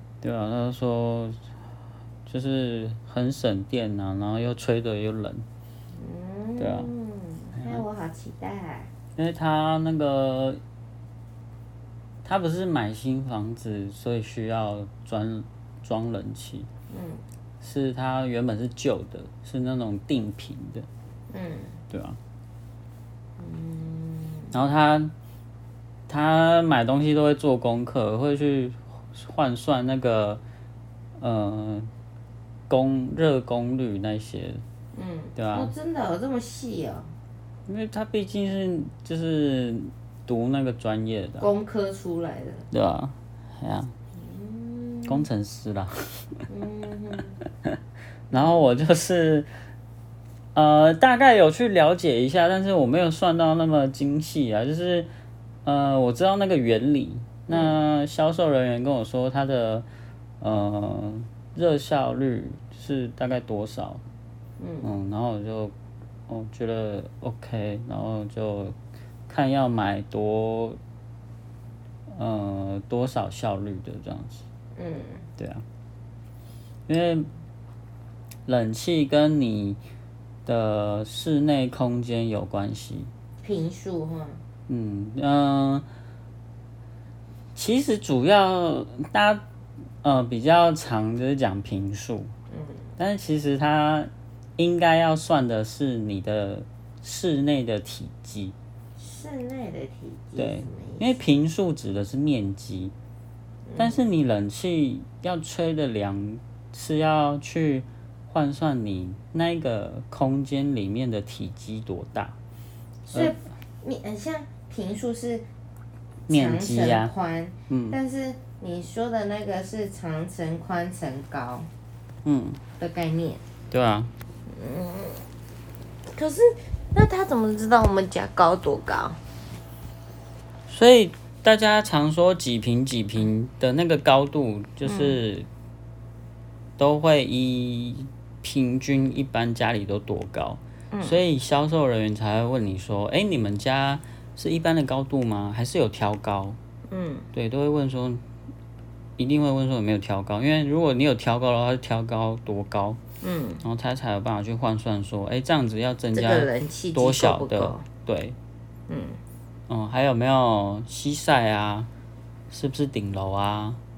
对啊，他说就是很省电啊，然后又吹的又冷，嗯，对啊，那我好期待、啊。因为他那个他不是买新房子，所以需要装装冷气，嗯是他原本是旧的，是那种定频的，嗯对啊，嗯，然后他他买东西都会做功课，会去换算那个呃功热功率那些，嗯，对啊哦，真的、哦、这么细哦，因为他毕竟是就是读那个专业的啊，工科出来的。嗯对吧、哎呀、工程师啦。然后我就是呃大概有去了解一下，但是我没有算到那么精细啊，就是呃我知道那个原理。那销售人员跟我说它的呃热效率是大概多少，嗯，然后我就哦觉得 OK，然后就看要买多呃多少效率的这样子，嗯对啊，因为冷气跟你的室内空间有关系，平数哈，嗯嗯、呃其实主要大家呃比较常就是讲平数，嗯但是其实它应该要算的是你的室内的体积，室内的体积对什么意思因为平数指的是面积，但是你冷气要吹的凉是要去换算你那个空间里面的体积多大，所呃以你很像平数是面积长呀、乘宽，嗯但是你说的那个是长乘宽乘高嗯，的概念。对啊，可是那他怎么知道我们家高多高？所以大家常说几平几平的那个高度，嗯就是都会依平均一般家里都多高，嗯所以销售人员才会问你说：“哎、你们家是一般的高度吗？还是有挑高？”嗯，对，都会问说，一定会问说有没有挑高，因为如果你有挑高的话，就挑高多高，嗯，然后他才有办法去换算说，哎、这样子要增这加个人气机多够小不的，够？对，嗯，哦、还有没有西晒啊？是不是顶楼啊？